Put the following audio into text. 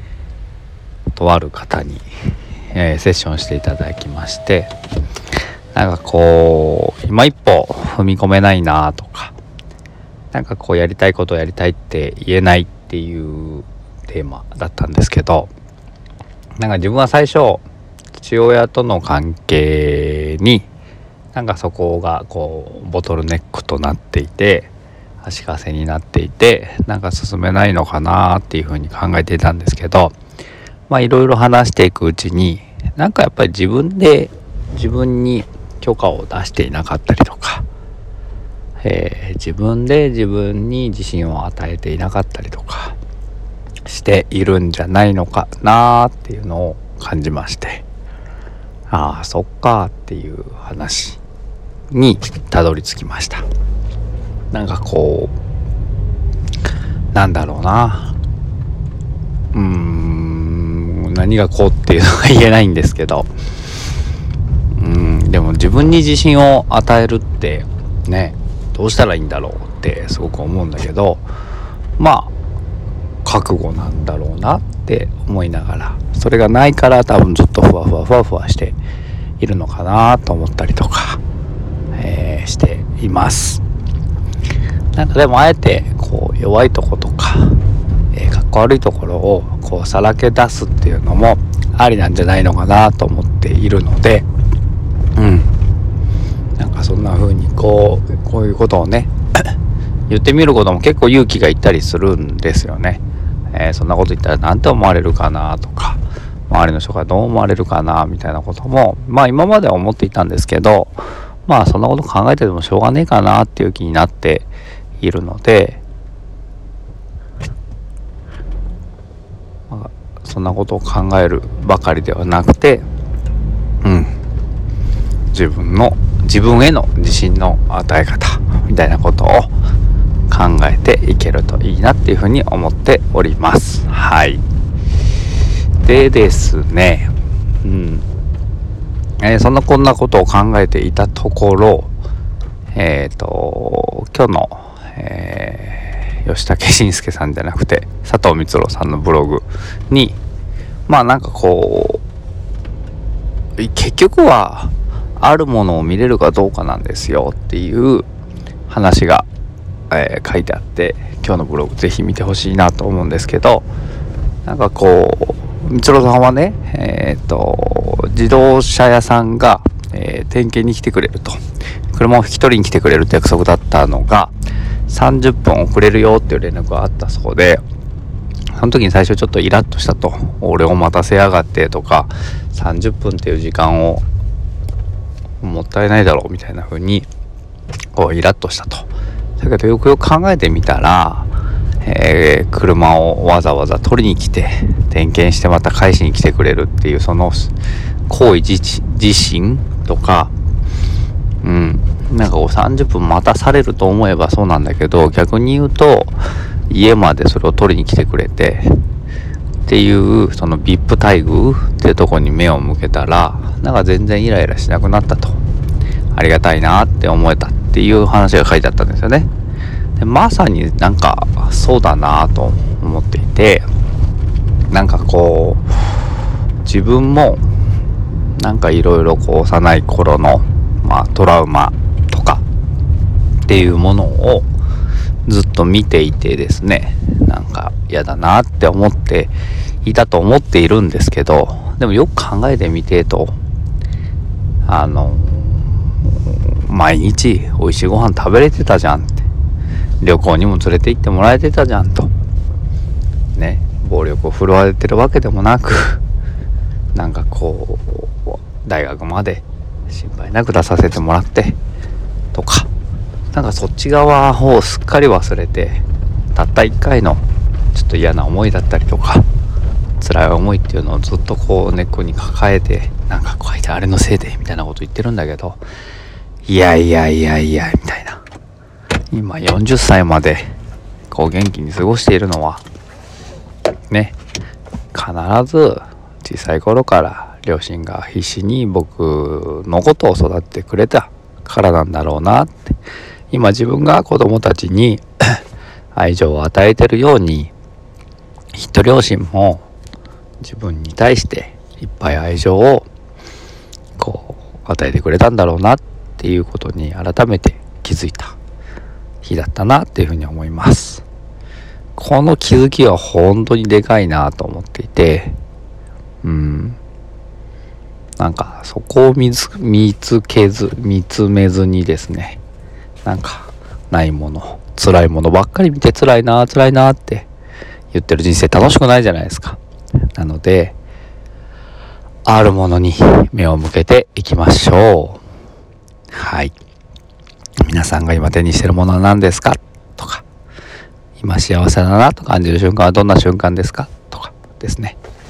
とある方に、えー、セッションしていただきましてなんかこう今一歩踏み込めないなとかなんかこうやりたいことをやりたいって言えないっていうテーマだったんですけどなんか自分は最初父親との関係になんかそこがこうボトルネックとなっていて足かせになっていてなんか進めないのかなっていうふうに考えていたんですけどまあいろいろ話していくうちになんかやっぱり自分で自分に許可を出していなかったりとか、えー、自分で自分に自信を与えていなかったりとかしているんじゃないのかなっていうのを感じまして。ああそっかっていう話。にたどり着きました。なんかこうなんだろうな。うーん何がこうっていうのは言えないんですけど。うんでも自分に自信を与えるってねどうしたらいいんだろうってすごく思うんだけどまあ覚悟なんだろうなって思いながらそれがないから多分ずっとふわふわふわふわしているのかなと思ったりとか、しています。なんかでもあえてこう弱いとことか、えー、かっこ悪いところをこうさらけ出すっていうのもありなんじゃないのかなと思っているのでうん。なんかそんな風にこうこういうことをね 言ってみることも結構勇気がいったりするんですよね、えー、そんなこと言ったら何て思われるかなとか周りの人がどう思われるかなみたいなこともまあ今までは思っていたんですけどまあそんなこと考えててもしょうがねえかなっていう気になっているので、まあ、そんなことを考えるばかりではなくてうん。自分の自分への自信の与え方みたいなことを考えていけるといいなっていうふうに思っております。はい。でですねえー、そんなこんなことを考えていたところ、えっ、ー、と、今日の、えー、吉武慎介さんじゃなくて、佐藤光郎さんのブログに、まあなんかこう、結局は、あるものを見れるかどうかなんですよっていう話が、えー、書いてあって、今日のブログぜひ見てほしいなと思うんですけど、なんかこう、光郎さんはね、えっ、と、自動車屋さんが、えー、点検に来てくれると。車を引き取りに来てくれるって約束だったのが、30分遅れるよっていう連絡があったそうで、その時に最初ちょっとイラッとしたと。俺を待たせやがってとか、30分っていう時間をもったいないだろうみたいな風に、こうイラッとしたと。だけどよくよく考えてみたら、えー、車をわざわざ取りに来て点検してまた返しに来てくれるっていうその行為自身とかうんなんかこう30分待たされると思えばそうなんだけど逆に言うと家までそれを取りに来てくれてっていうその VIP 待遇っていうとこに目を向けたらなんか全然イライラしなくなったとありがたいなって思えたっていう話が書いてあったんですよね。でまさになんかそうだなと思っていてなんかこう自分もなんかいろいろこう幼い頃の、まあ、トラウマとかっていうものをずっと見ていてですねなんか嫌だなって思っていたと思っているんですけどでもよく考えてみてとあの毎日美味しいご飯食べれてたじゃんって旅行にも連れて行ってもらえてたじゃんとね暴力を振るわれてるわけでもなくなんかこう大学まで心配なく出させてもらってとか。なんかそっち側をすっかり忘れてたった一回のちょっと嫌な思いだったりとか辛い思いっていうのをずっとこう根っこに抱えてなんかこうやってあれのせいでみたいなこと言ってるんだけどいやいやいやいやみたいな。今40歳までこう元気に過ごしているのはね必ず小さい頃から両親が必死に僕のことを育ってくれたからなんだろうなって。今自分が子供たちに 愛情を与えてるようにきっと両親も自分に対していっぱい愛情をこう与えてくれたんだろうなっていうことに改めて気づいた日だったなっていうふうに思います。この気づきは本当にでかいなと思っていてうん。なんかそこを見つけず見つめずにですねなんかないもの辛いものばっかり見て辛いな辛いなって言ってる人生楽しくないじゃないですか。なのであるものに目を向けていきましょう。はい。皆さんが今手にしてるものは何ですか？とか今幸せだなと感じる瞬間はどんな瞬間ですか？とかですね。